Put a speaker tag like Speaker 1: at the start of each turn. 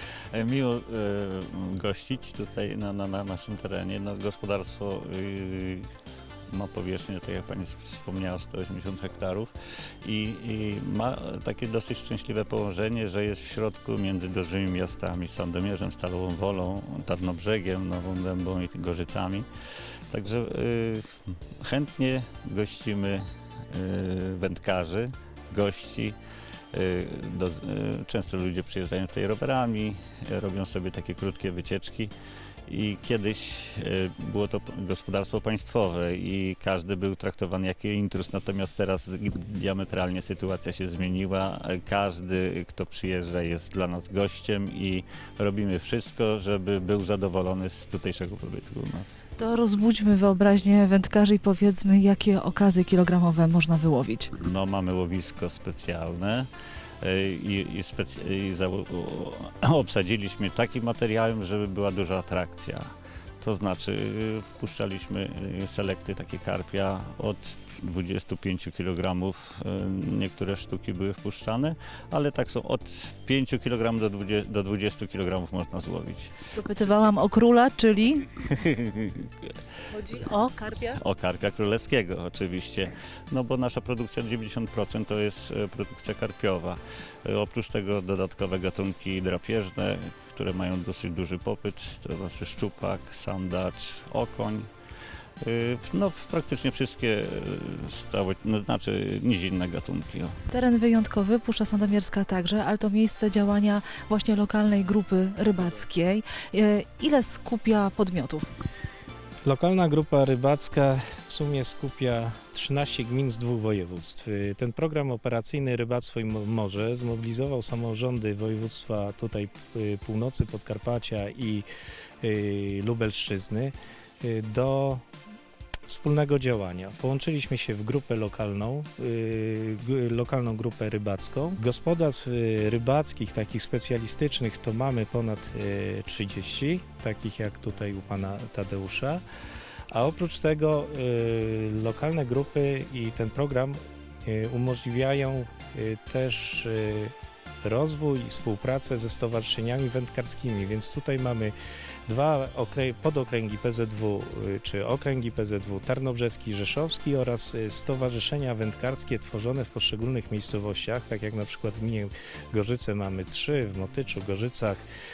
Speaker 1: E, Miło e, gościć tutaj na, na, na naszym terenie. No, gospodarstwo y, ma powierzchnię, tak jak Pani wspomniała, 180 hektarów i, i ma takie dosyć szczęśliwe położenie, że jest w środku między dużymi miastami Sandomierzem, Stalową Wolą, Tarnobrzegiem, Nową Dębą i Gorzycami. Także y, chętnie gościmy y, wędkarzy, gości. Y, Do, y, często ludzie przyjeżdżają tutaj rowerami, robią sobie takie krótkie wycieczki. I kiedyś y, było to gospodarstwo państwowe i każdy był traktowany jako intruz, natomiast teraz diametralnie sytuacja się zmieniła. Każdy, kto przyjeżdża, jest dla nas gościem i robimy wszystko, żeby był zadowolony z tutejszego pobytu u nas.
Speaker 2: To rozbudźmy wyobraźnię wędkarzy i powiedzmy, jakie okazy kilogramowe można wyłowić.
Speaker 1: No, mamy łowisko specjalne i, i, i zało- o- obsadziliśmy takim materiałem, żeby była duża atrakcja. To znaczy y, wpuszczaliśmy y, selekty takie karpia od 25 kg. Niektóre sztuki były wpuszczane, ale tak są od 5 kg do 20, do 20 kg można złowić.
Speaker 2: Dopytywałam o króla, czyli chodzi o karpia.
Speaker 1: O karpia królewskiego oczywiście, no bo nasza produkcja 90% to jest e, produkcja karpiowa. E, Oprócz tego dodatkowe gatunki drapieżne, które mają dosyć duży popyt, to znaczy szczupak, sandacz, okoń. E, No praktycznie wszystkie e, stałe, no, znaczy nizinne gatunki. O.
Speaker 2: Teren wyjątkowy, Puszcza Sandomierska także, ale to miejsce działania właśnie lokalnej grupy rybackiej. E, Ile skupia podmiotów?
Speaker 3: Lokalna grupa rybacka w sumie skupia 13 gmin z dwóch województw. Y, Ten program operacyjny Rybactwo i Mo- Morze zmobilizował samorządy województwa tutaj y, północy Podkarpacia i y, Lubelszczyzny y, do wspólnego działania. Połączyliśmy się w grupę lokalną, y, g- lokalną grupę rybacką. Gospodarstw y, rybackich, takich specjalistycznych, to mamy ponad y, 30, takich jak tutaj u pana Tadeusza. A oprócz tego lokalne grupy i ten program umożliwiają też rozwój i współpracę ze stowarzyszeniami wędkarskimi, więc tutaj mamy dwa okrę- podokręgi PZW, y, czy okręgi PZW Tarnobrzeski, Rzeszowski oraz y, stowarzyszenia wędkarskie tworzone w poszczególnych miejscowościach, tak jak na przykład w gminie Gorzyce mamy trzy, w Motyczu, Gorzycach,